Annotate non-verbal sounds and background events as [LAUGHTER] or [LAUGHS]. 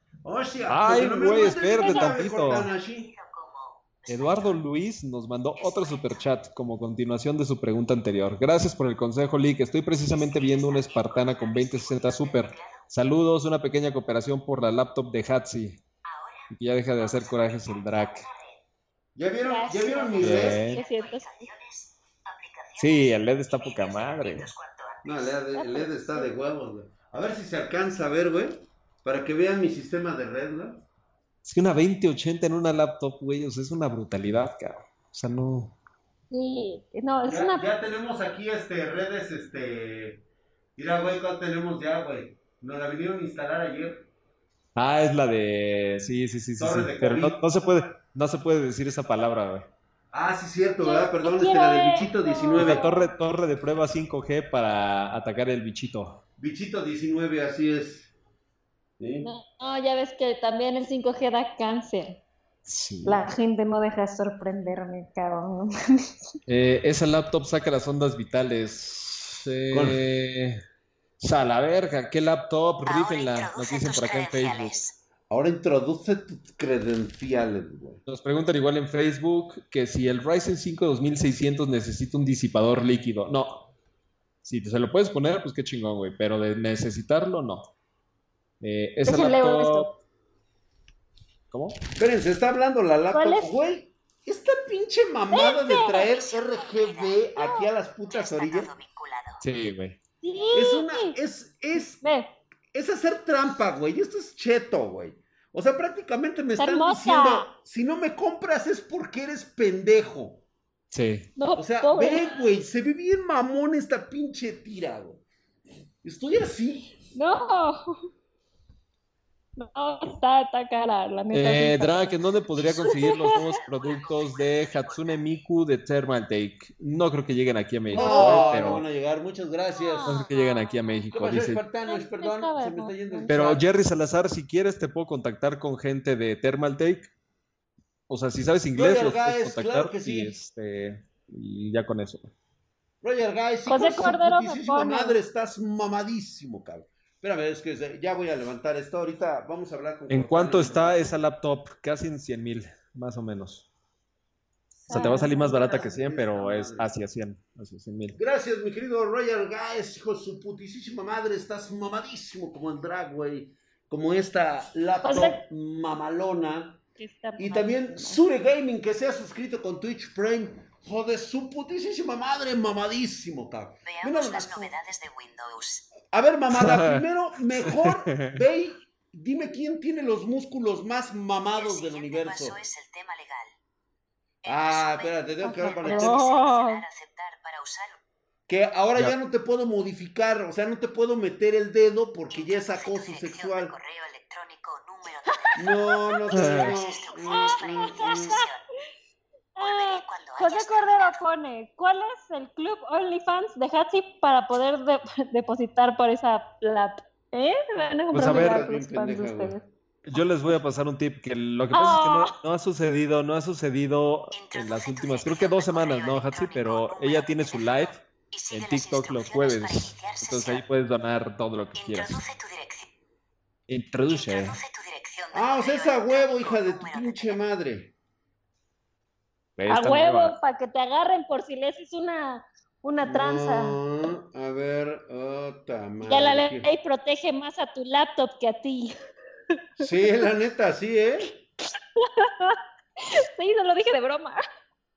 Hostia, Ay, no güey, encuentro espérate tantito. Cortana, sí. Eduardo Luis nos mandó otro superchat como continuación de su pregunta anterior. Gracias por el consejo, Lick. Estoy precisamente viendo una Espartana con 2060 Super. Saludos, una pequeña cooperación por la laptop de Hatsi. Y que ya deja de hacer corajes el drag. ¿Ya vieron, ¿ya vieron mi aplicaciones Sí, el LED está poca madre. No, el LED, el LED está de huevos, güey. A ver si se alcanza a ver, güey. Para que vean mi sistema de red, güey. Es que una 2080 en una laptop, güey, o sea, es una brutalidad, cabrón. O sea, no. Sí, no, es Ya, una... ya tenemos aquí este redes, este. Mira, güey, ¿cuál tenemos ya, güey? Nos la vinieron a instalar ayer. Ah, es la de. Sí, sí, sí, sí. De Pero no, no se puede, no se puede decir esa palabra, güey. Ah, sí, cierto, ¿verdad? Perdón, este, la quiero bichito eso. 19. La torre, torre de prueba 5G para atacar el bichito. Bichito 19, así es. ¿Sí? No, no, ya ves que también el 5G da cáncer. Sí. La gente no deja de sorprenderme, cabrón. [LAUGHS] Eh, esa laptop saca las ondas vitales. Eh, a la verga, ¿qué laptop? Ahora Rífenla, nos dicen por acá en Facebook. Ahora introduce tus credenciales, güey. Nos preguntan igual en Facebook que si el Ryzen 5 2600 necesita un disipador líquido. No. Si se lo puedes poner, pues qué chingón, güey. Pero de necesitarlo, no. Eh, esa Déjenle laptop... esto. ¿Cómo? Espérense, está hablando la laptop. ¿Cuál es? Güey, esta pinche mamada de traer RGB aquí a las putas orillas. Sí, güey. Sí. Es una, es, es, Ve, es hacer trampa, güey. Esto es cheto, güey. O sea, prácticamente me Está están hermosa. diciendo, si no me compras es porque eres pendejo. Sí. no, O sea, pobre. ve, güey, se ve bien mamón esta pinche tira, güey. Estoy así. No. No, está, está cara, la neta. Eh, cara. ¿en dónde podría conseguir los nuevos productos de Hatsune Miku de Thermal Take? No creo que lleguen aquí a México, No, eh, no pero van a llegar. Muchas gracias. no creo que lleguen aquí a ¿Qué México. pasó, Dice, espartanos? Perdón, se me está yendo el Pero chat. Jerry Salazar, si quieres, te puedo contactar con gente de Thermal Take. O sea, si sabes inglés, Roger los puedes Guys, contactar claro que sí. y, este, y ya con eso. Roger Guys, José Cordero me pone. madre, estás mamadísimo, cabrón. Espérame, es que ya voy a levantar esto. Ahorita vamos a hablar con ¿En cuánto está esa laptop? Casi en 100 mil, más o menos. O sea, te va a salir más barata que 100, pero es hacia 100, hacia 100 mil. Gracias, mi querido Roger Guys, hijo de su putísima madre. Estás mamadísimo como el drag, güey. Como esta laptop mamalona. Y también Sure Gaming, que se ha suscrito con Twitch Prime. Joder, su putísima madre, mamadísimo, cabrón. Mira Veamos las novedades de Windows. A ver, mamada, [LAUGHS] primero, mejor [LAUGHS] ve y dime quién tiene los músculos más El mamados del universo. paso es el tema legal. Ah, espérate, tengo que ver con el tema. para Que ahora Ya. ya no te puedo modificar, o sea, no te puedo meter el dedo porque ya es acoso sexual. correo electrónico, número [LAUGHS] de No, no, las no, para no, no. Volveré Ah, cuando José Cordero terminado. pone, ¿cuál es el club OnlyFans de Hatsi para poder de- [LAUGHS] depositar por esa plata? ¿Eh? Van a Pues a ver- fans de ustedes. Yo les voy a pasar un tip que lo que pasa es que no, Ah. no ha sucedido, no ha sucedido en las últimas, creo que dos semanas, ¿no, Hatsi? Pero ella tiene su live en TikTok los jueves. Entonces ahí puedes donar todo lo que quieras. Introduce Ah, o sea, esa huevo, hija de tu pinche madre. A huevo, para que te agarren por si le haces una, una tranza. No, a ver, otra madre. Ya la ley protege más a tu laptop que a ti. Sí, la neta, sí, ¿eh? [LAUGHS] Sí, no lo dije de broma.